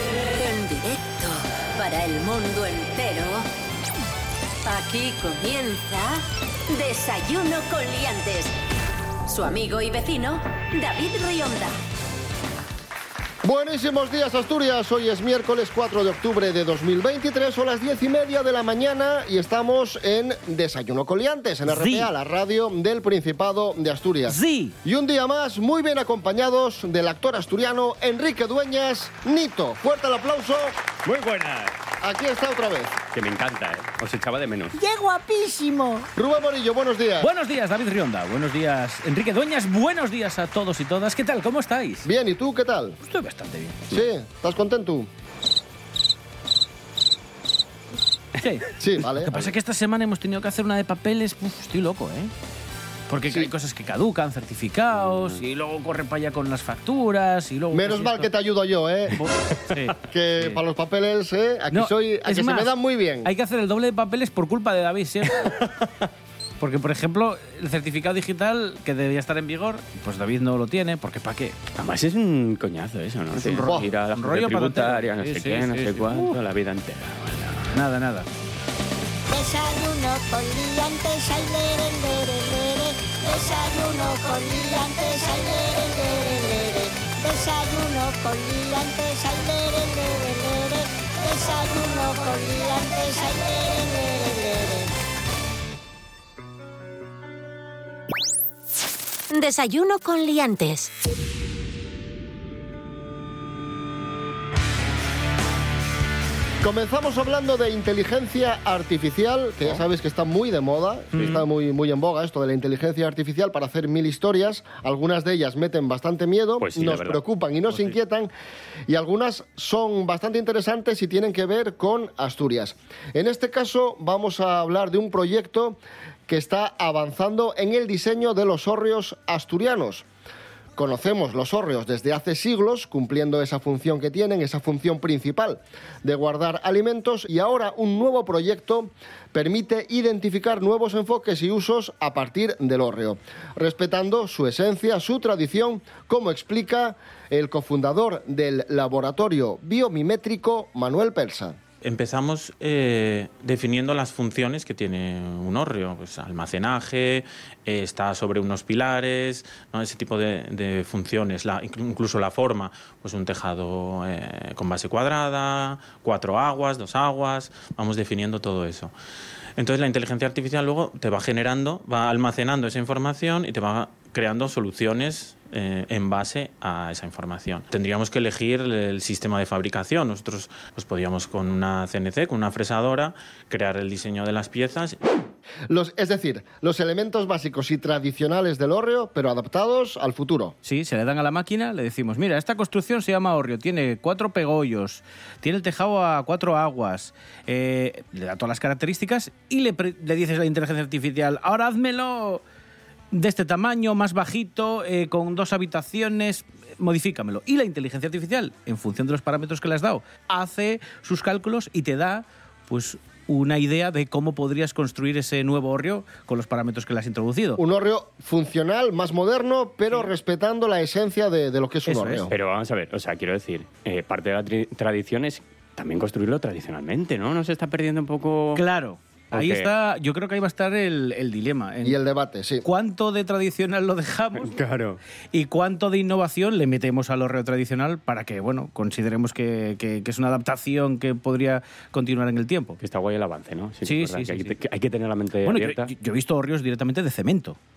En directo para el mundo entero. Aquí comienza Desayuno con Liantes. Su amigo y vecino, David Rionda. Buenísimos días Asturias, hoy es miércoles 4 de octubre de 2023, son las 10 y media de la mañana y estamos en Desayuno Coliantes, en RPA, Sí. la radio del Principado de Asturias. Sí. Y un día más, muy bien acompañados del actor asturiano Enrique Dueñas, Nito. Fuerte el aplauso, Muy buenas. aquí está otra vez. Que me encanta, ¿eh? Os echaba de menos. ¡Qué guapísimo! Rubén Morillo, buenos días. Buenos días, David Rionda. Buenos días, Enrique Dueñas. Buenos días a todos y todas. ¿Qué tal? ¿Cómo estáis? Bien, ¿y tú qué tal? Estoy bastante bien. Sí, ¿estás contento? Sí. Sí, vale. Lo que pasa es que esta semana hemos tenido que hacer una de papeles. Uf, estoy loco, ¿eh? Porque Sí. hay cosas que caducan, certificados, y luego corre para allá con las facturas, y luego... Menos mal esto- que te ayudo yo, ¿eh? Sí. Que Sí. para los papeles, ¿eh? Aquí No, soy, a es que se me dan muy bien. Hay que hacer el doble de papeles por culpa de David siempre. Porque, por ejemplo, el certificado digital que debía estar en vigor, pues David no lo tiene, porque ¿para qué? Además es un coñazo eso, ¿no? Es Sí. un ro- Ir a la un rollo tributaria, no patentero. sé Sí, qué, sí, no sí, sé sí. cuánto, Uh. la vida entera. Nada, nada. Desayuno con liantes, ay, lere, lere, lere. Desayuno con liantes, ay, lere. Desayuno con liantes, ay, lere. Desayuno con liantes, ay, lere. Desayuno con Liantes. Comenzamos hablando de inteligencia artificial, que Oh. ya sabéis que está muy de moda, Mm. está muy, muy en boga esto de la inteligencia artificial para hacer mil historias. Algunas de ellas meten bastante miedo, Pues sí, nos preocupan y nos Pues sí. inquietan, y algunas son bastante interesantes y tienen que ver con Asturias. En este caso vamos a hablar de un proyecto que está avanzando en el diseño de los hórreos asturianos. Conocemos los hórreos desde hace siglos, cumpliendo esa función que tienen, esa función principal de guardar alimentos, y ahora un nuevo proyecto permite identificar nuevos enfoques y usos a partir del hórreo, respetando su esencia, su tradición, como explica el cofundador del laboratorio biomimétrico Manuel Persa. Empezamos eh, definiendo las funciones que tiene un hórreo, pues almacenaje, eh, está sobre unos pilares, ¿no? ese tipo de, funciones, la- inclu- incluso la forma, pues un tejado eh, con base cuadrada, cuatro aguas, dos aguas, vamos definiendo todo eso. Entonces la inteligencia artificial luego te va generando, va almacenando esa información y te va creando soluciones eh, en base a esa información. Tendríamos que elegir el sistema de fabricación. Nosotros pues, podríamos con una CNC, con una fresadora, crear el diseño de las piezas. Los, es decir, los elementos básicos y tradicionales del hórreo, pero adaptados al futuro. Sí, se le dan a la máquina, le decimos, mira, esta construcción se llama hórreo, tiene cuatro pegollos, tiene el tejado a cuatro aguas, eh, le da todas las características y le, le dices a la inteligencia artificial, ahora házmelo de este tamaño, más bajito, eh, con dos habitaciones, modifícamelo. Y la inteligencia artificial, en función de los parámetros que le has dado, hace sus cálculos y te da, pues, una idea de cómo podrías construir ese nuevo hórreo con los parámetros que le has introducido. Un hórreo funcional, más moderno, pero respetando la esencia de, de lo que es un Eso es. Pero vamos a ver, o sea, quiero decir, eh, parte de la tri- tradición es también construirlo tradicionalmente, ¿no? ¿No se está perdiendo un poco...? Claro. Ahí está, yo creo que ahí va a estar el, el dilema. en Y el debate, sí. ¿Cuánto de tradicional lo dejamos? Claro. ¿Y cuánto de innovación le metemos al hórreo tradicional para que, bueno, consideremos que, que- que es una adaptación que podría continuar en el tiempo? Que está guay el avance, ¿no? Sí, verdad sí, que sí, hay, sí. que- que hay que tener la mente Bueno, yo, abierta. yo- yo he visto hórreos directamente de cemento.